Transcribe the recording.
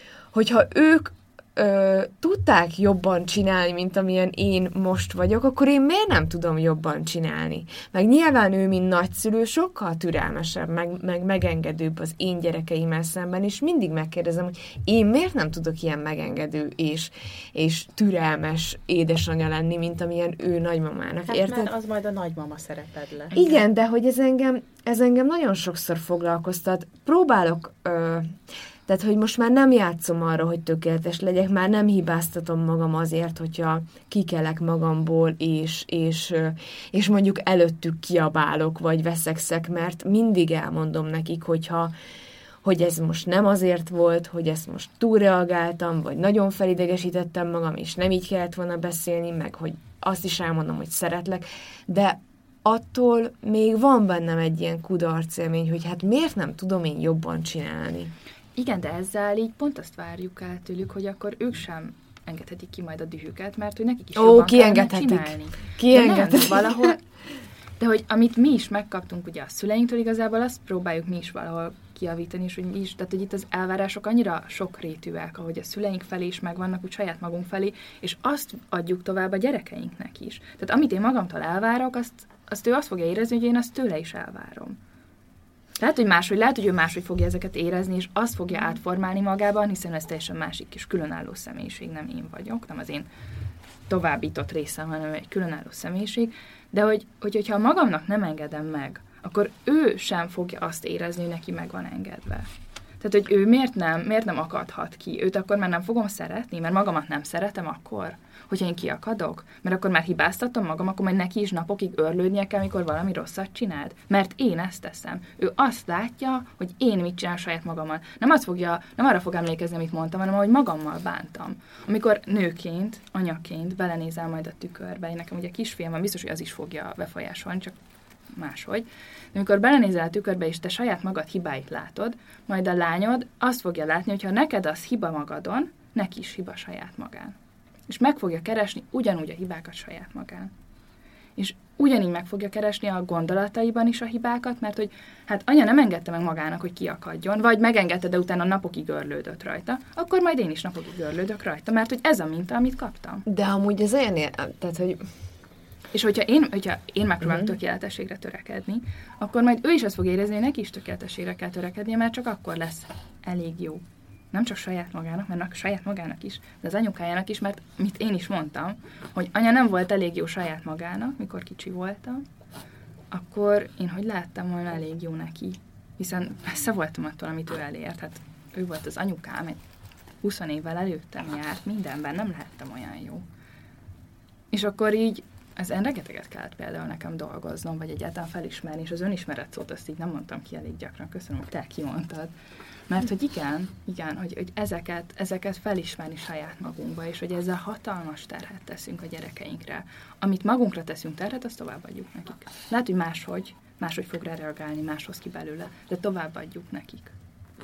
hogyha ők ö, tudták jobban csinálni, mint amilyen én most vagyok, akkor én miért nem tudom jobban csinálni? Meg nyilván ő, mint nagyszülő, sokkal türelmesebb, meg, meg megengedőbb az én gyerekeimmel szemben, és mindig megkérdezem, hogy én miért nem tudok ilyen megengedő és, és türelmes édesanyja lenni, mint amilyen ő nagymamának. Hát Érted? mert az majd a nagymama szereped lesz. Igen, de hogy ez engem, ez engem nagyon sokszor foglalkoztat. Próbálok, ö, tehát hogy most már nem játszom arra, hogy tökéletes legyek, már nem hibáztatom magam azért, hogyha kikelek magamból, és, és, és mondjuk előttük kiabálok, vagy veszekszek, mert mindig elmondom nekik, hogyha hogy ez most nem azért volt, hogy ezt most túlreagáltam, vagy nagyon felidegesítettem magam, és nem így kellett volna beszélni, meg hogy azt is elmondom, hogy szeretlek, de attól még van bennem egy ilyen kudarcélmény, hogy hát miért nem tudom én jobban csinálni. Igen, de ezzel így pont azt várjuk el tőlük, hogy akkor ők sem engedhetik ki majd a dühüket, mert hogy nekik is Ó, jobban kiengedhetik. csinálni. Kiengedhetik. De nem, valahol, de hogy amit mi is megkaptunk ugye a szüleinktől, igazából azt próbáljuk mi is valahol kiavítani, és hogy mi is, tehát hogy itt az elvárások annyira sokrétűek, ahogy a szüleink felé is megvannak, úgy saját magunk felé, és azt adjuk tovább a gyerekeinknek is. Tehát amit én magamtól elvárok, azt, azt ő azt fogja érezni, hogy én azt tőle is elvárom. Lehet, hogy máshogy, lehet, hogy ő máshogy fogja ezeket érezni, és azt fogja átformálni magában, hiszen ez teljesen másik és különálló személyiség, nem én vagyok, nem az én továbbított részem, hanem egy különálló személyiség, de hogy, hogy, hogyha magamnak nem engedem meg, akkor ő sem fogja azt érezni, hogy neki meg van engedve. Tehát, hogy ő miért nem, miért nem akadhat ki? Őt akkor már nem fogom szeretni, mert magamat nem szeretem akkor? Hogyha én kiakadok? Mert akkor már hibáztatom magam, akkor majd neki is napokig örlődnie kell, amikor valami rosszat csinált. Mert én ezt teszem. Ő azt látja, hogy én mit csinál saját magammal. Nem, azt fogja, nem arra fog emlékezni, amit mondtam, hanem hogy magammal bántam. Amikor nőként, anyaként belenézel majd a tükörbe, én nekem ugye kisfiam van, biztos, hogy az is fogja befolyásolni, csak máshogy. De amikor belenézel a tükörbe, és te saját magad hibáit látod, majd a lányod azt fogja látni, hogy ha neked az hiba magadon, neki is hiba saját magán. És meg fogja keresni ugyanúgy a hibákat saját magán. És ugyanígy meg fogja keresni a gondolataiban is a hibákat, mert hogy hát anya nem engedte meg magának, hogy kiakadjon, vagy megengedte, de utána napokig örlődött rajta, akkor majd én is napokig örlődök rajta, mert hogy ez a minta, amit kaptam. De amúgy ez olyan, tehát hogy És hogyha én, hogyha én megpróbálok uh-huh. tökéletességre törekedni, akkor majd ő is azt fog érezni, hogy neki is tökéletességre kell törekednie, mert csak akkor lesz elég jó. Nem csak saját magának, mert saját magának is, de az anyukájának is, mert mit én is mondtam, hogy anya nem volt elég jó saját magának, mikor kicsi voltam, akkor én hogy láttam volna elég jó neki. Hiszen messze voltam attól, amit ő elért. Hát ő volt az anyukám, egy 20 évvel előttem járt, mindenben nem lehettem olyan jó. És akkor így ezen rengeteget kellett például nekem dolgoznom, vagy egyáltalán felismerni, és az önismeret szót azt így nem mondtam ki elég gyakran, köszönöm, hogy te kimondtad. Mert hogy igen, igen, hogy, hogy ezeket, ezeket felismerni saját magunkba, és hogy ezzel hatalmas terhet teszünk a gyerekeinkre. Amit magunkra teszünk terhet, azt továbbadjuk nekik. Lehet, hogy máshogy, máshogy fog rá reagálni, máshoz ki belőle, de továbbadjuk nekik.